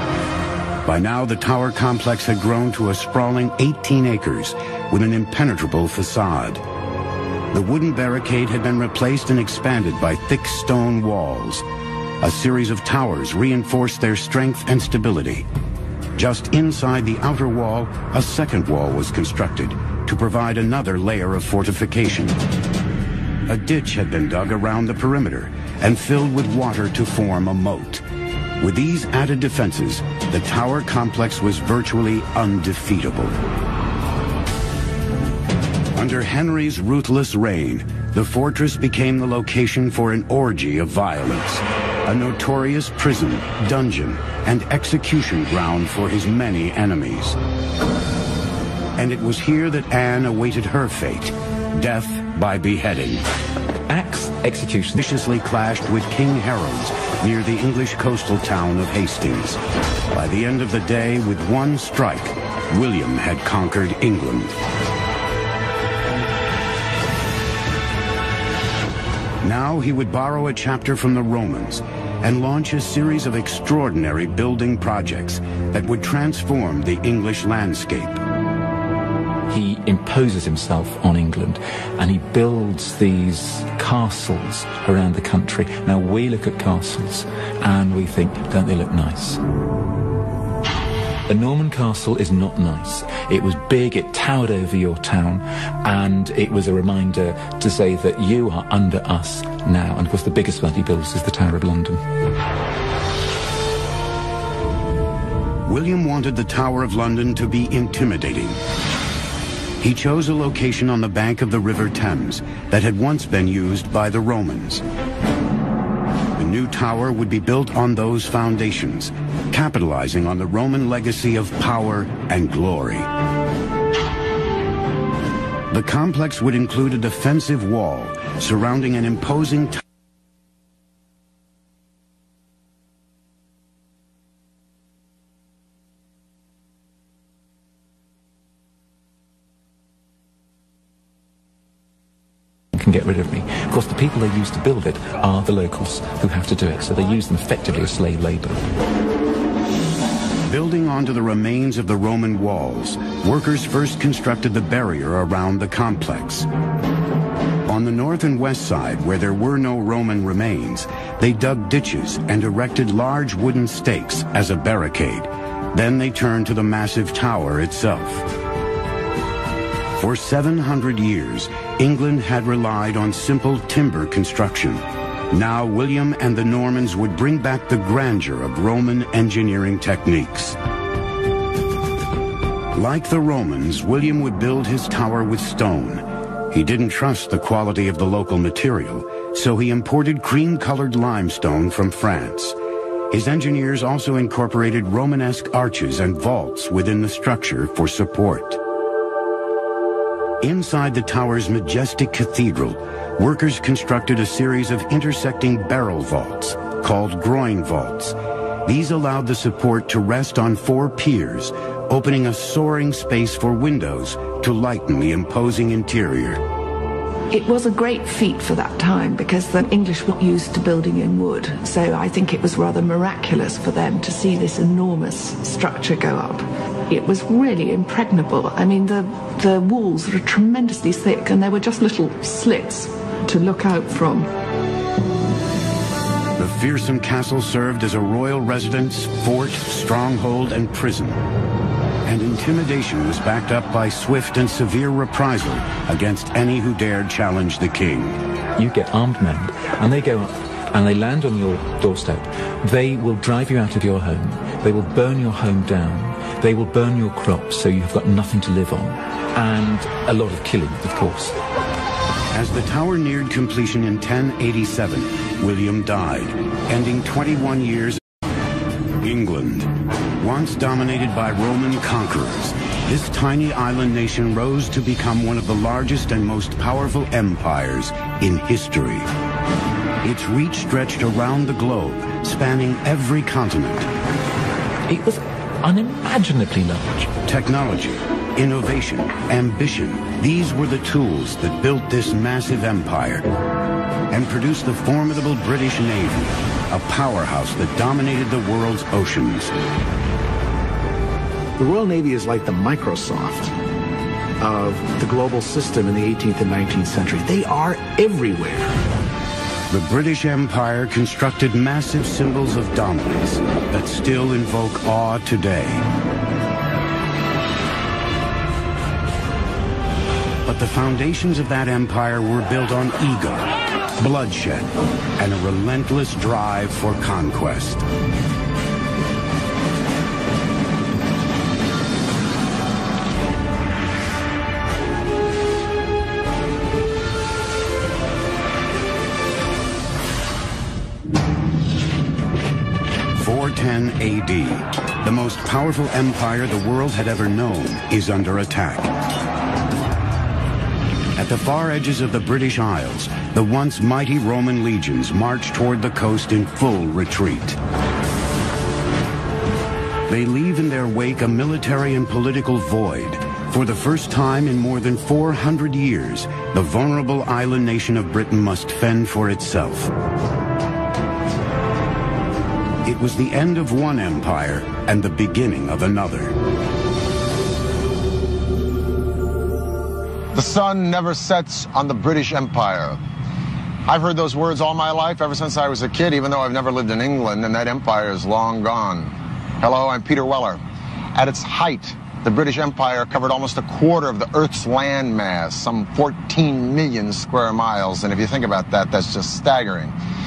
By now, the tower complex had grown to a sprawling 18 acres with an impenetrable facade. The wooden barricade had been replaced and expanded by thick stone walls. A series of towers reinforced their strength and stability. Just inside the outer wall, a second wall was constructed to provide another layer of fortification. A ditch had been dug around the perimeter and filled with water to form a moat. With these added defenses, the tower complex was virtually undefeatable. Under Henry's ruthless reign, the fortress became the location for an orgy of violence, a notorious prison, dungeon, and execution ground for his many enemies. And it was here that Anne awaited her fate, death by beheading. Axe execution viciously clashed with King Harold's near the English coastal town of Hastings. By the end of the day, with one strike, William had conquered England. Now he would borrow a chapter from the Romans and launch a series of extraordinary building projects that would transform the English landscape. He imposes himself on England and he builds these castles around the country. Now we look at castles and we think, don't they look nice? A Norman castle is not nice. It was big, it towered over your town, and it was a reminder to say that you are under us now. And of course, the biggest one he builds is the Tower of London. William wanted the Tower of London to be intimidating. He chose a location on the bank of the River Thames that had once been used by the Romans. New tower would be built on those foundations, capitalizing on the Roman legacy of power and glory. The complex would include a defensive wall surrounding an imposing can get rid of me. Of course, the people they use to build it are the locals who have to do it, so they use them effectively as slave labor. Building onto the remains of the Roman walls, workers first constructed the barrier around the complex. On the north and west side, where there were no Roman remains, they dug ditches and erected large wooden stakes as a barricade. Then they turned to the massive tower itself. For 700 years, England had relied on simple timber construction. Now William and the Normans would bring back the grandeur of Roman engineering techniques. Like the Romans, William would build his tower with stone. He didn't trust the quality of the local material, so he imported cream-colored limestone from France. His engineers also incorporated Romanesque arches and vaults within the structure for support. Inside the tower's majestic cathedral, workers constructed a series of intersecting barrel vaults, called groin vaults. These allowed the support to rest on four piers, opening a soaring space for windows to lighten the imposing interior. It was a great feat for that time because the English were used to building in wood. So I think it was rather miraculous for them to see this enormous structure go up. It was really impregnable. I mean, the, the walls were tremendously thick and there were just little slits to look out from. The fearsome castle served as a royal residence, fort, stronghold, and prison. And intimidation was backed up by swift and severe reprisal against any who dared challenge the king. You get armed men, and they go up and they land on your doorstep. They will drive you out of your home. They will burn your home down. They will burn your crops so you've got nothing to live on. And a lot of killing, of course. As the tower neared completion in 1087, William died, ending 21 years. England, once dominated by Roman conquerors, this tiny island nation rose to become one of the largest and most powerful empires in history. Its reach stretched around the globe, spanning every continent. It was unimaginably large. Technology, innovation, ambition, these were the tools that built this massive empire and produced the formidable British Navy, a powerhouse that dominated the world's oceans. The Royal Navy is like the Microsoft of the global system in the 18th and 19th century. They are everywhere. The British Empire constructed massive symbols of dominance that still invoke awe today. But the foundations of that empire were built on ego, bloodshed, and a relentless drive for conquest. Four ten AD, the most powerful empire the world had ever known, is under attack. At the far edges of the British Isles, the once mighty Roman legions march toward the coast in full retreat. They leave in their wake a military and political void. For the first time in more than 400 years, the vulnerable island nation of Britain must fend for itself. Was the end of one empire and the beginning of another. The sun never sets on the British Empire. I've heard those words all my life, ever since I was a kid, even though I've never lived in England, and that empire is long gone. Hello, I'm Peter Weller. At its height, the British Empire covered almost a quarter of the Earth's land mass, some 14 million square miles, and if you think about that, that's just staggering.